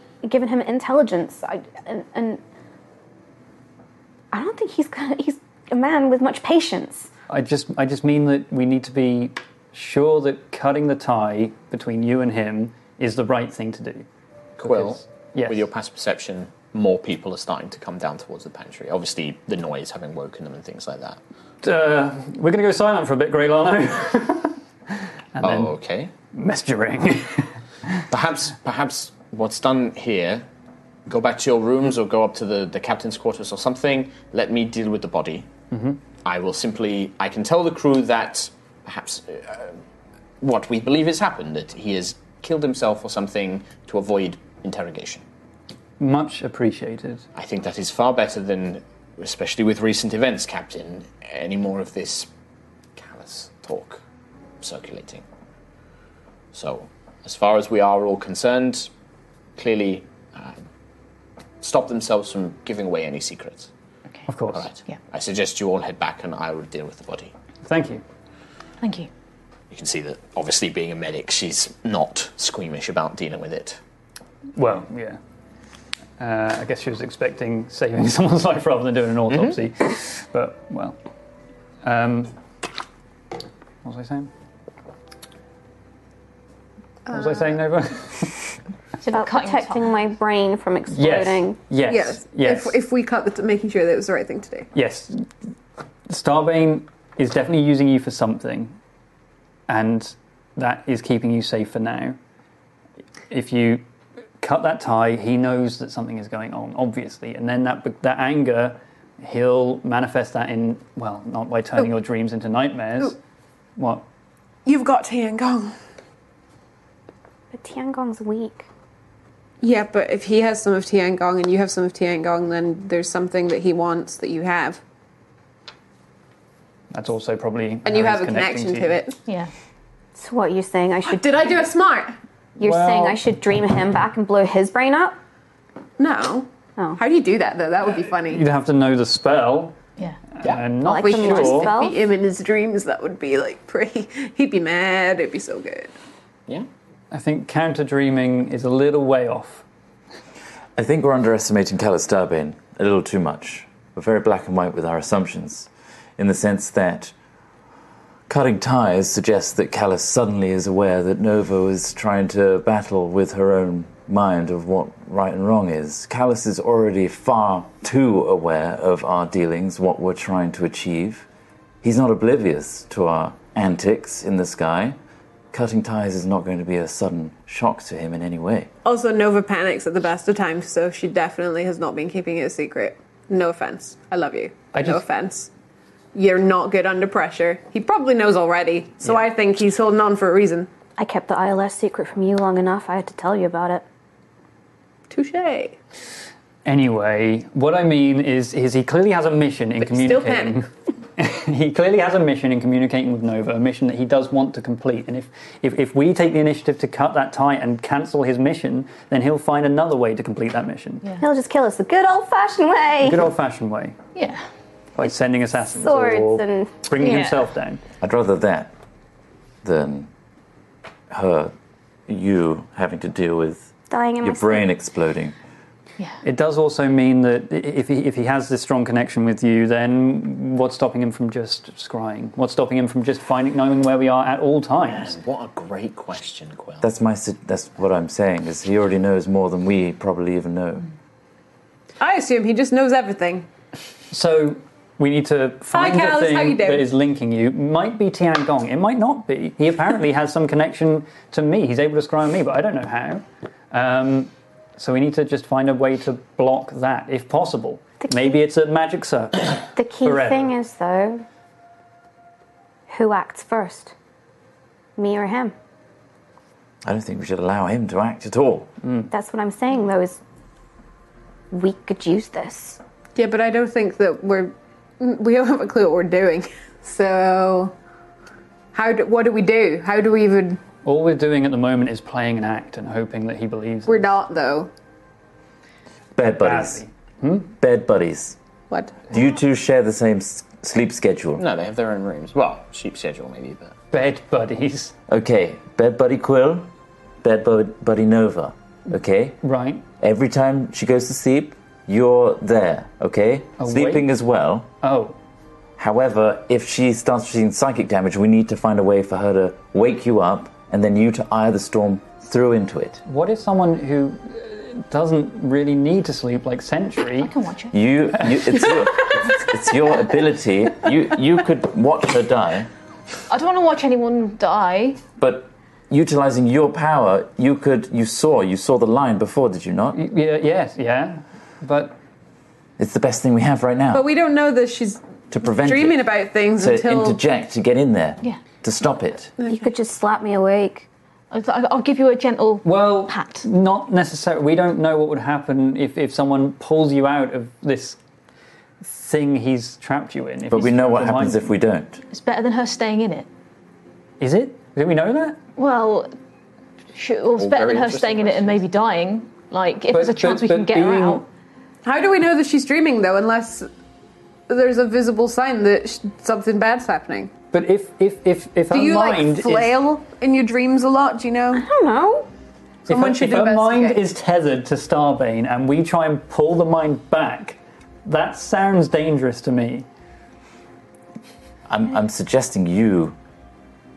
given him intelligence. I, and, and I don't think he's gonna. He's a man with much patience. I just, I just mean that we need to be sure that cutting the tie between you and him is the right thing to do. Quill, Because- yes. with your past perception, more people are starting to come down towards the pantry. Obviously, the noise having woken them and things like that. Uh, we're going to go silent for a bit, Grey Lano. and oh, then okay. messaging. Perhaps, perhaps what's done here. Go back to your rooms or go up to the, the captain's quarters or something. Let me deal with the body. Mhm. I will simply. I can tell the crew that perhaps uh, what we believe has happened that he has killed himself or something to avoid interrogation. Much appreciated. I think that is far better than, especially with recent events, Captain, any more of this callous talk circulating. So, as far as we are all concerned, clearly uh, stop themselves from giving away any secrets. Of course. All right. I suggest you all head back and I will deal with the body. Thank you. Thank you. You can see that, obviously, being a medic, she's not squeamish about dealing with it. Well, yeah. Uh, I guess she was expecting saving someone's life rather than doing an Mm-hmm. autopsy. But, well. Um, what was I saying? What was I saying, Nova? It's about protecting my brain from exploding. Yes. Yes. Yes. If, if we cut the t- making sure that it was the right thing to do. yes. Starbane is definitely using you for something, and that is keeping you safe for now. If you cut that tie. He knows that something is going on, obviously, and then that that anger, he'll manifest that in well, not by turning Oh. your dreams into nightmares. What? You've got Tiangong. But Tiangong's weak. Yeah, but if he has some of Tiangong and you have some of Tiangong, then there's something that he wants that you have. That's also probably. And you how have a he's connecting connection to, you. it. Yeah. So what you're saying I should Did I do a smart? You're Well- saying I should dream him back and blow his brain up? No. Oh. How do you do that though? That would be You'd funny. have to know the spell. Yeah. I'm not we should sure. just beat him in his dreams. That would be like pretty. He'd be mad. It'd be so good. I think counter dreaming is a little way off. I think we're underestimating Callus Starbane a little too much. We're very black and white with our assumptions, in the sense that cutting ties suggests that Callus suddenly is aware that Nova is trying to battle with her own mind of what right and wrong is. Callus is already far too aware of our dealings, what we're trying to achieve. He's not oblivious to our antics in the sky. Cutting ties is not going to be a sudden shock to him in any way. Also, Nova panics at the best of times, so she definitely has not been keeping it a secret. No offense. I love you. I no just- offense. You're not good under pressure. He probably knows already, so I think he's holding on for a reason. I kept the ILS secret from you long enough. I had to tell you about it. Touche. Anyway, what I mean is, is he clearly has a mission in still communicating. he clearly has a mission in communicating with Nova, a mission that he does want to complete. And if, if, if we take the initiative to cut that tie and cancel his mission, then he'll find another way to complete that mission. He'll just kill us the good old fashioned way. Good old fashioned way, Yeah. like sending assassins Swords or and bringing Yeah. himself down. I'd rather that than her, you having to deal with dying in your my brain exploding. It does also mean that i- if he, if he has this strong connection with you, then what's stopping him from just scrying? What's stopping him from just finding knowing where we are at all times? What a great question, Quill. That's my. su- That's what I'm saying. Is he already knows more than we probably even know. I assume he just knows everything. So we need to find Cal, the how thing you doing? that is linking you. Might be Tian Gong. It might not be. He apparently has some connection to me. He's able to scry on me, but I don't know how. Um, so we need to just find a way to block that, if possible. Maybe it's a magic circle. The key Forever. thing is, though, who acts first? Me or him? I don't think we should allow him to act at all. That's what I'm saying, though, is we could use this. Yeah, but I don't think that we're. We don't have a clue what we're doing. So. How do, what do we do? How do we even. all we're doing at the moment is playing an act and hoping that he believes. We're not, though. Bed buddies. Bed buddies. What? Do you two share the same s- sleep schedule? No, they have their own rooms. Well, sheep schedule maybe, but Bed buddies, Okay. Bed buddy Quill. Bed bud- buddy Nova. Okay. right? Every time she goes to sleep, you're there. Okay. Awake? Sleeping as well. Oh, However, if she starts receiving psychic damage, we need to find a way for her to wake you up and then you to eye the storm through into it. what if someone who uh, doesn't really need to sleep, like Sentry? I can watch it. You, you it's, your, it's, it's your ability. You, you could watch her die, I don't want to watch anyone die. but utilizing your power, you could. You saw, you saw the line before, did you not? Yeah, yes, yeah. But It's the best thing we have right now But we don't know that she's to prevent it, dreaming about things to until. interject, to get in there, Yeah. to stop it. You could just slap me awake. I- I- I'll give you a gentle. Well, Pat. not necessarily. We don't know what would happen if, if someone pulls you out of this thing he's trapped you in. If But he's we know what trapped your happens mind. if we don't. It's better than her staying in it. Is it? Do we know that? Well, sh- well it's All better very than her interesting staying in it and maybe dying. Like, if there's a chance we can get her being- out. How do we know that she's dreaming though, unless there's a visible sign that sh- something bad's happening? But if if if if Do her you mind like flail in your dreams a lot? Do you know? I don't know. is if, her, should if her mind investigate. is tethered to Starbane and we try and pull the mind back, that sounds dangerous to me. I'm, I'm suggesting you